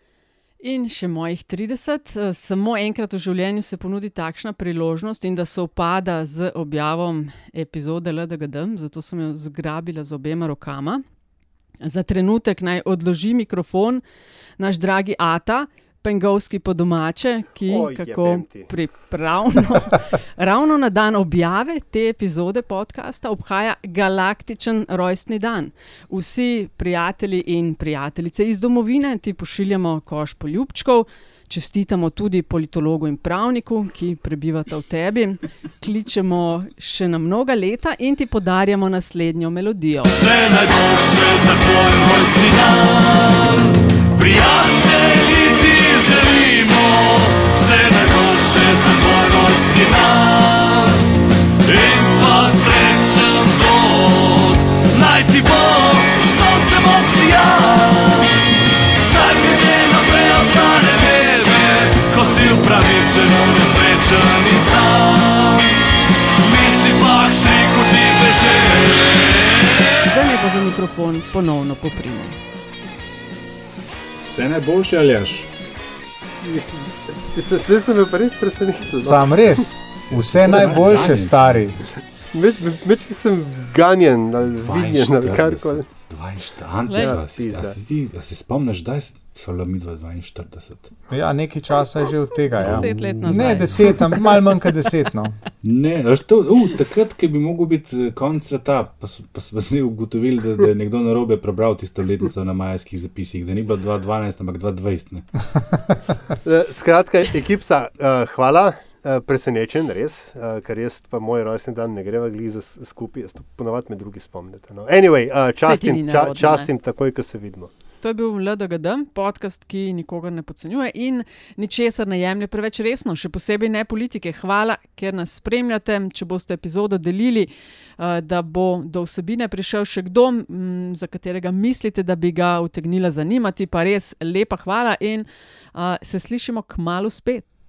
In še mojih 30, eh, samo enkrat v življenju se ponudi takšna priložnost, in da se upada z objavom epizode LDGD, zato sem jo zgrabila z obema rokama. Za trenutek naj odloži mikrofon naš dragi Ata, Pengovski po domače, ki Oj, kako pripravno, ravno na dan objave te epizode podcasta obhaja galaktičen rojstni dan. Vsi prijatelji in prijateljice iz domovine ti pošiljamo koš poljubčkov. Čestitamo tudi politologu in pravniku, ki prebivata v tebi, kličemo še na mnoga leta in ti podarjamo naslednjo melodijo. Vse najboljše za tvoj rojstni dan, prijatelji želimo. Vse najboljše za tvoj rojstni dan in pa srečen bod. Naj ti bo sonce obsijal, vsaj nekaj naprej ostane veme, ko si upravičen, nesrečen in sam. Misli pa štrik v ti beže. Zdaj me pa za mikrofon ponovno poprime. Vse najboljše, ali Vse sem bil res presenečen. no. Sam res, vse najboljše, stari. Meč, ki sem ganjen ali vidjen ali karkoli. 42, Glej. a si- a si a se spomniš, da so bila mi 42? Ja, nekaj časa je že od tega. Ja. Deset let nazaj. Ne, deset, ampak malo manj kot deset. No. Ne, to, uh, takrat, ki bi mogel biti eh, konec sveta, pa, s- pa smo zdaj ugotovili, da, da je nekdo na robe prebral tisto letnico na majskih zapisih, da ni bilo 2012, ampak 2020. Ne. Eh, Skratka, ekipa, uh, hvala. Uh, presenečen, res, uh, ker jaz pa moj rojstni dan ne greva gliza skupaj, jaz to ponovadi me drugi spomnite. No. Anyway, uh, častim, ča, častim takoj, ko se vidimo. To je bil LDGD, podcast, ki nikogar ne podcenjuje in ničesar ne jemlje preveč resno, še posebej ne politike. Hvala, ker nas spremljate. Če boste epizodo delili, eh, da bo do vsebine prišel še kdo, za katerega mislite, da bi ga utegnila zanimati, pa res lepa hvala in eh, se slišimo k malu spet.